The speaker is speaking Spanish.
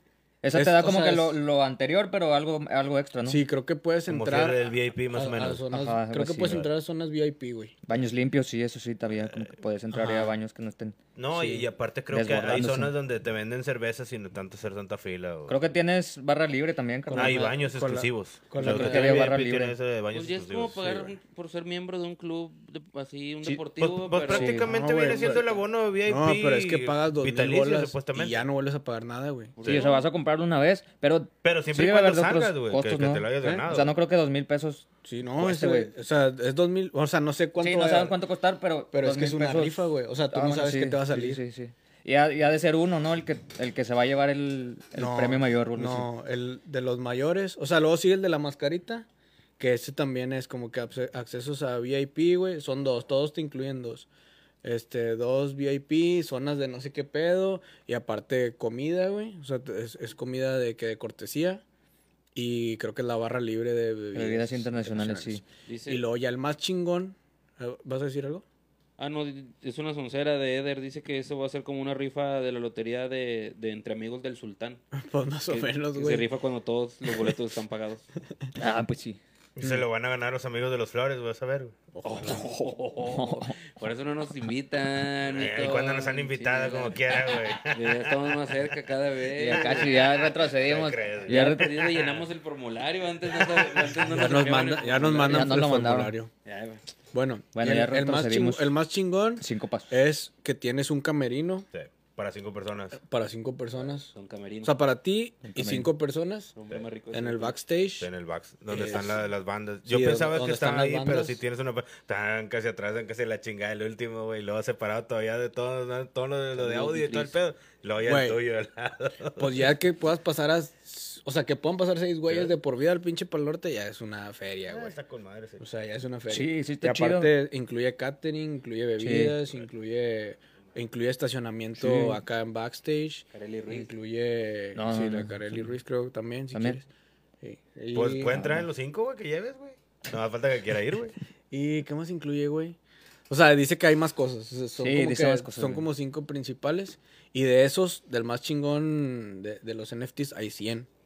Esa es- te da o como sea, que lo, es- lo anterior, pero algo, algo extra, ¿no? Sí, creo que puedes Como entrar. ser el VIP más a- o a menos. zonas- Ajá, algo creo que así, puedes ¿verdad? entrar a zonas VIP, güey. Baños limpios, sí, eso sí, también. Como que puedes entrar ya a baños que no estén... No, y, y aparte creo que hay Desbordándose. zonas donde te venden cerveza sin tanto hacer tanta fila. O... Creo que tienes barra libre también, carnal. Ah, y la- baños con la- exclusivos. con O sea, la creo usted que tiene había barra VIP, tiene libre. eso de baños Pues ya es como exclusivos. pagar güey. un- por ser miembro de un club, de- así, un Sí, Pues, deportivo, pues pero... prácticamente No, güey, viene siendo güey. el abono VIP. No, pero es que pagas dos mil vitalicio, bolas y supuestamente. ya no vuelves a pagar nada, güey. Sí, o sea, vas a comprarlo una vez, pero... Pero siempre y debe haber cuando otros salgas, güey, que, costos, que ¿no? te lo hayas ¿Eh? ganado. O sea, no creo que dos mil pesos... Sí, no, Cueste, ese, güey. O sea, es dos mil. O sea, no sé cuánto. Sí, no vaya- sabes cuánto costar, pero... Pero es dos que es mil una pesos- rifa, güey. O sea, tú Ah, no bueno, sabes sí, qué te va a sí, salir. Sí, sí, Y ha, y ha de ser uno, ¿no? El que, el que se va a llevar el, el No, premio mayor. güey, sí. No, el de los mayores. O sea, luego sigue el de la mascarita. Que ese también es como que acce- accesos a VIP, güey. Son dos, todos te incluyen dos. Este, dos VIP, zonas de no sé qué pedo. Y aparte comida, güey. O sea, te- es, es comida de que de cortesía. Y creo que es la barra libre de bebidas, Bebidas internacionales, sí. Dice, Y luego ya el más chingón. eh, ¿Vas a decir algo? Ah, no, di- es una soncera de Eder. Dice que eso va a ser como una rifa de la lotería de, de Entre Amigos del Sultán. Pues más o que- menos, que güey. Se rifa cuando todos los boletos están pagados. Ah, pues sí. Se lo van a ganar los amigos de los Flores, vas a ver. güey. Por eso no nos invitan. Eh, Oh. cuando nos han invitado, como quiera, güey. Ya estamos más cerca cada vez. Eh. Ya casi, ya retrocedimos. ¿Qué crees, Ya, Ya retro- llenamos el formulario. Antes no, sab- antes no Ya nos, enviaban manda- el ya nos formulario. mandan Ya nos el lo mandaron. formulario. Ya, güey. Bueno, Bueno, y el, ya el más retrocedimos. chingo- el más chingón cinco pasos. es que tienes un camerino Sí, para cinco personas. para cinco personas. Don Camerino. O sea, para ti El y camerino. cinco personas hombre más rico de en el Sultán. backstage. En el box, donde Es- están la- las bandas. Yo Eh, donde- pensaba que donde están estaban las ahí, pero bandas. si tienes una. pa- Están casi atrás, están casi la chingada del último, güey. Luego separado todavía de todo, ¿no? todo lo, de- lo de Saludos, audio y todo el Chris. pedo. Luego ya el Güey. tuyo al lado. Pues ya que puedas pasar a. O sea, que puedan pasar seis güeyes de por vida al pinche Pal Norte, ya es una feria, güey. Ah, Pues Está con madre, sí. O sea, ya es una feria. Sí, sí está y aparte, incluye catering, incluye bebidas, incluye incluye estacionamiento Sí. acá en backstage. Carelli Ruiz. Incluye. No, sí, no, la no, Carelli sí. Ruiz, creo también, si También. quieres. Sí. Y, Pues puede entrar en los cinco, güey, que lleves, güey. No hace falta que quiera ir, güey. ¿Y qué más incluye, güey? O sea, dice que hay más cosas. o sea, Son, Sí, como, dice que- más cosas, son güey. como cinco principales. Y de esos, del más chingón de, de los NFTs, hay 100.